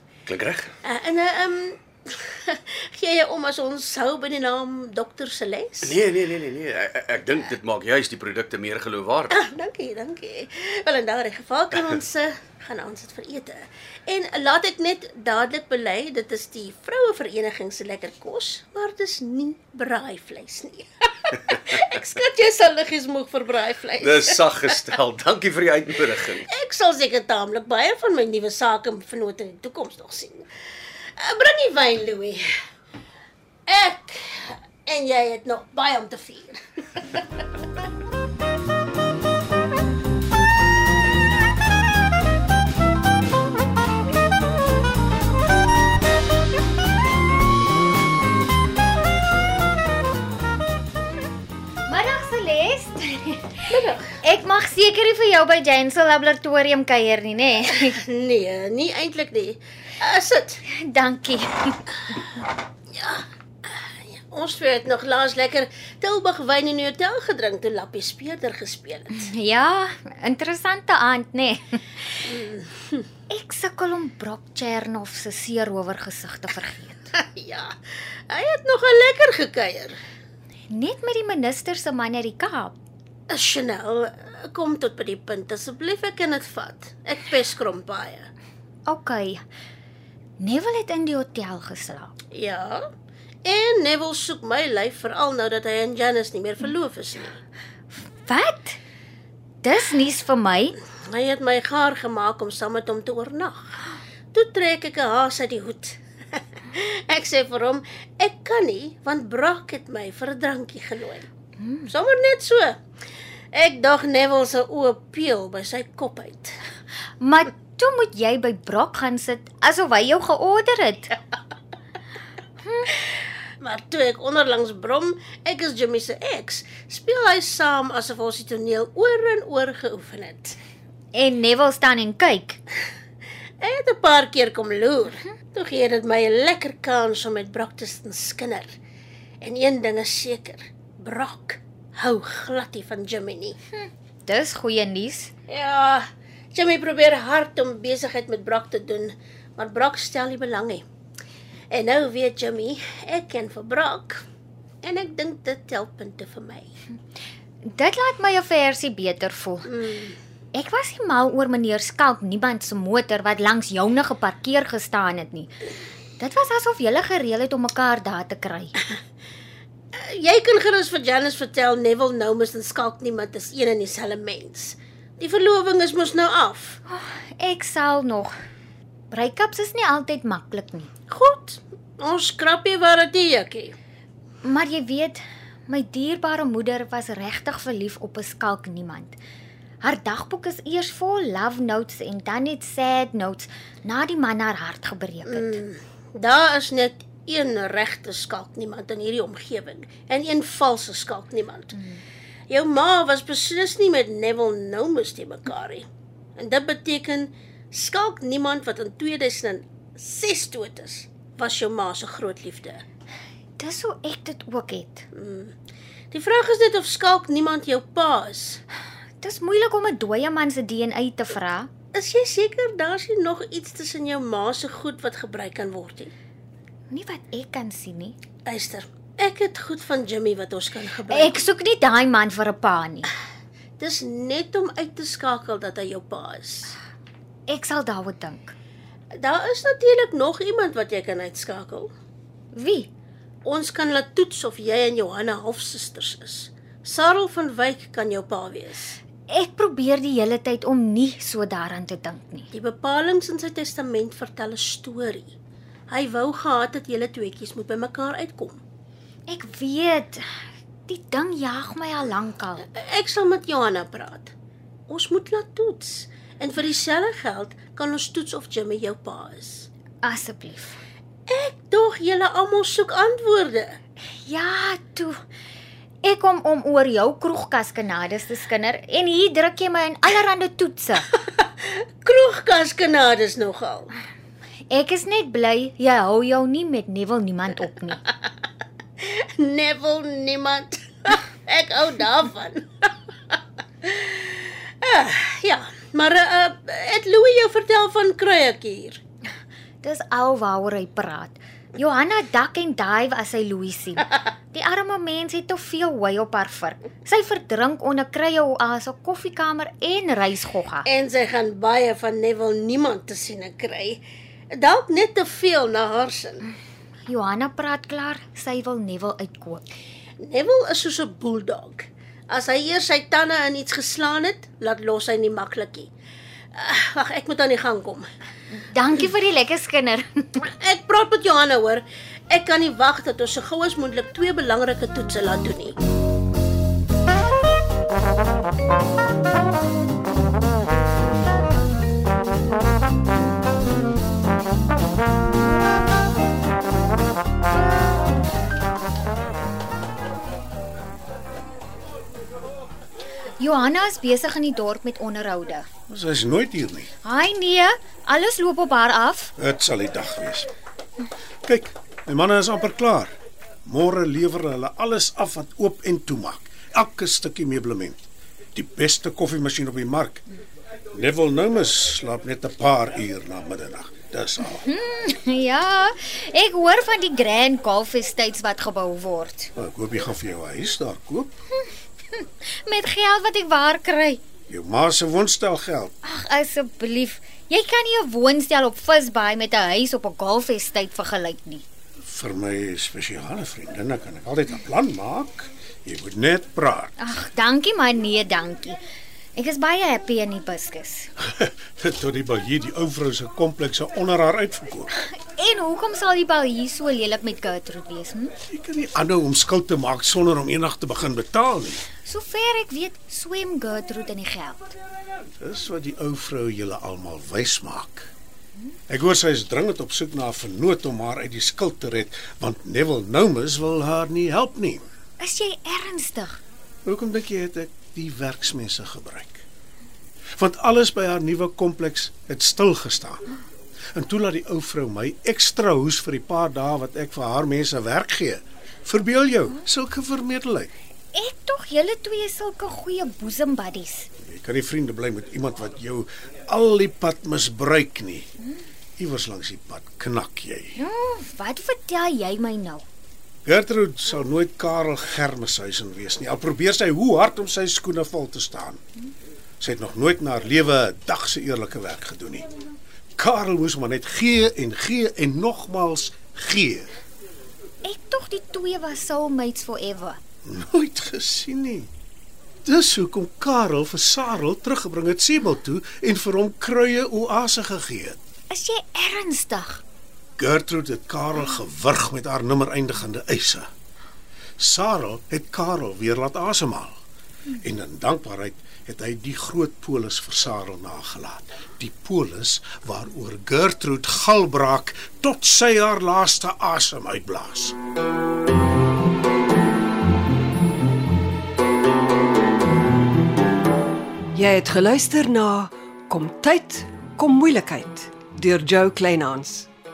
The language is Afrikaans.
Klink reg? Uh, en ehm um, gee jy om as ons hou by die naam Dr. Celeste? Nee, nee, nee, nee, nee. Ek, ek- ek dink dit maak juis die produkte meer geloofwaardig. Ah, dankie, dankie. Wel in daardie geval kan ons eh, gaan aansit vir ete. En laat ek net dadelik belei, dit is die vrouevereniging se lekker kos, maar dis nie braaivleis nie. ek skat jy sal liggies moeg vir braaivleis. Dis sag gestel. Dankie vir die uitnodiging. Ek sal seker taamlik baie van my nuwe sake vennote in die toekoms nog sien. Eh, Bring die wyn, Louis. Ek en jy het nog baie om te vier. Middag Celeste. Middag. Ek mag seker nie vir jou by Jane se laboratorium kuier nie, nê? Nee, nie eintlik nie. Uh, sit. Dankie. Ons twee het nog laas lekker Tilburg wyn in die hotel gedrink toe Lappie speerder gespeel het. Ja, interessante aand, nê? Ek sukkel om Brock Chernoff se seerower gesig te vergeet. ja. Hy het nogal lekker gekuier. Net met die minister se man uit die Kaap. Eh, Chanel, eh, kom tot by die punt asseblief, ek kan dit vat. Ek pes krom baie. OK. Neville het in die hotel geslaap. Ja. En Neville soek my lyf veral nou dat hy en Janice nie meer verloof is nie. Wat? Dis nuus vir my. Hy het my gaar gemaak om saam met hom te oornag. Toe trek ek 'n haas uit die hoed. ek sê vir hom, ek kan nie want Brak het my vir 'n drankie genooi. Sommer net so. Ek dog Neville se oë peel by sy kop uit. Maar toe moet jy by Brock gaan sit asof hy jou georder het. Maar toe ek onderlangs brom, ek is Jimmy se ex, speel hy saam asof ons die toneel oor en oor geoefen het. En Neville staan en kyk. Hy het 'n paar keer kom loer. Toe gee dit my 'n lekker kans om met Brock te sin skinder. En een ding is seker, Brock hou glad nie van Jimmy nie. Dis goeie nuus. Ja, Jimmy probeer hard om besigheid met Brock te doen, maar Brock stel nie belang nie. En nou weet Jimmy, ek ken vir Brock en ek dink dit tel punte vir my. Dit laat my 'n versie beter voel. Ek was nie mal oor meneer Skalk niemand se motor wat langs joune geparkeer gestaan het nie. Dit was asof julle gereël het om mekaar daar te kry. Jy kan gerus vir Janice vertel Neville nou mis en skalk nie, want dit is een en dieselfde mens. Die verloving is mos nou af. Ek sal nog. Breakups is nie altyd maklik nie. Goed. Ons krappie waar dit nie jekkie. Maar jy weet, my dierbare moeder was regtig verlief op 'n skalk niemand. Haar dagboek is eers vol love notes en dan net sad notes na die man haar hart gebreek het. Daar is net een regte skalk niemand in hierdie omgewing en een valse skalk niemand. Mm. Jou ma was beslis nie met Neville nou mis te mekaar nie. En dit beteken skalk niemand wat in 2006 dood is, was jou ma se groot liefde. Dis hoe ek dit ook het. Die vraag is net of skalk niemand jou pa is. Dis moeilik om 'n dooie man se DNA te vra. Is jy seker daar's nie nog iets tussen jou ma se goed wat gebruik kan word nie? Nie wat ek kan sien nie. Luister, ek het goed van Jimmy wat ons kan gebruik. Ek soek nie daai man vir 'n pa nie. Dis net om uit te skakel dat hy jou pa is. Ek sal daaroor dink. Daar is natuurlik nog iemand wat jy kan uitskakel. Wie? Ons kan laat toets of jy en Johanna halfsusters is. Sarel van Wyk kan jou pa wees. Ek probeer die hele tyd om nie so daaraan te dink nie. Die bepalinge in sy testament vertel 'n storie. Hy wou gehad het julle tweeetjies moet bymekaar uitkom. Ek weet die ding jaag my al lankal. Ek sal met Johanna praat. Ons moet laat toets en vir dieselfde geld kan ons toets of Jimmy jou pa is. Asseblief. Ek dog julle almal soek antwoorde. Ja, toe. Ek kom om oor jou kroegkaskanades te skinder en hier druk jy my in allerlei toetse. Kroegkaskanades nogal. Ek is net bly jy hou jou nie met Neville niemand op nie. Neville niemand. Ek hou daarvan. Ah, ja, maar uh, het Louis jou vertel van Kruiek hier? Dis al waaroor hy praat. Johanna duck en dive as hy Louis sien. Die arme mens het te veel hooi op haar vurk. Sy verdrink onder krye oase, koffiekamer en reisgogga. En sy gaan baie van Neville niemand te sien kry. Dalk net te veel na haar sin. Johanna praat klaar, sy wil Neville uitkoop. Neville is soos 'n bulldog. As hy eers sy tande in iets geslaan het, laat los hy nie maklikie. Uh, Wag, ek moet aan die gang kom. Dankie vir die lekker skinder. Ek praat met Johanna hoor. Ek kan nie wag dat ons so gou as moontlik twee belangrike toetse laat doen nie. Johanna is besig in die dorp met onderhoude. Ons is nooit hier nie. Haai nee, alles loop op haar af. Dit sal die dag wees. Kyk, my manne is amper klaar. Môre lewer hulle alles af wat oop en toe maak. Elke stukkie meublement. Die beste koffiemasjien op die mark. Neville Nomus slaap net 'n paar uur na middernag. Dis al. Ja, ek hoor van die Grand Golf Estates wat gebou word. Nou, Ek hoop jy gaan vir jou 'n huis daar koop. Met geld wat ek waar kry. Jou ma se woonstel geld. Ag asseblief, jy kan nie 'n woonstel op Visbaai met 'n huis op 'n golfestyd vergelyk nie. Vir my spesiale vriendinne kan ek altyd 'n plan maak. Jy moet net praat. Ag, dankie maar nee, dankie. Ek is baie happy in die buskus. Tot die baie die ou vrou se komplekse onder haar uitverkoop. En hoekom sal die bal hier so lelik met Gertrude wees? Hm? Jy kan nie aanhou om skuld te maak sonder om eendag te begin betaal nie. Sover ek weet, swem Gertrude in die geld. Dis wat die ou vrou julle almal wys maak. Ek hoor sy is dringend op soek na 'n vernoot om haar uit die skuld te red, want Neville Nomus wil haar nie help nie. Is jy ernstig? Hoekom dink jy het ek die werksmense gebruik? Want alles by haar nuwe kompleks het stil gestaan. En toe laat die ou vrou my ekstra hoes vir die paar dae wat ek vir haar mense werk gee. Verbeel jou, sulke vermetelheid. Ek tog julle twee is sulke goeie bosom buddies. Jy kan nie vriende bly met iemand wat jou al die pad misbruik nie. Iewers langs die pad knak jy. Ja, wat vertel jy my nou? Gertrude sal nooit Karel Germeshuisen wees nie. Al probeer sy hoe hard om sy skoene vol te staan. Sy het nog nooit na haar lewe 'n dag se eerlike werk gedoen nie. Karel moes maar net gee en gee en nogmals gee. Ek tog die twee was soulmates forever. Nooit gesien nie. Dis hoekom Karel vir Sarel teruggebring het Sebel toe en vir hom kruie oase gegee het. Is jy ernstig? Gertrude het Karel gewurg met haar nimmer eindigende eise. Sarah het Karel weer laat asemhaal. En in dankbaarheid het hy die groot polis vir Sarah nagelaat. Die polis waaroor Gertrude galbraak tot sy haar laaste asem uitblaas. Jy het geluister na Kom tyd, kom moeilikheid deur Jo Kleinhans.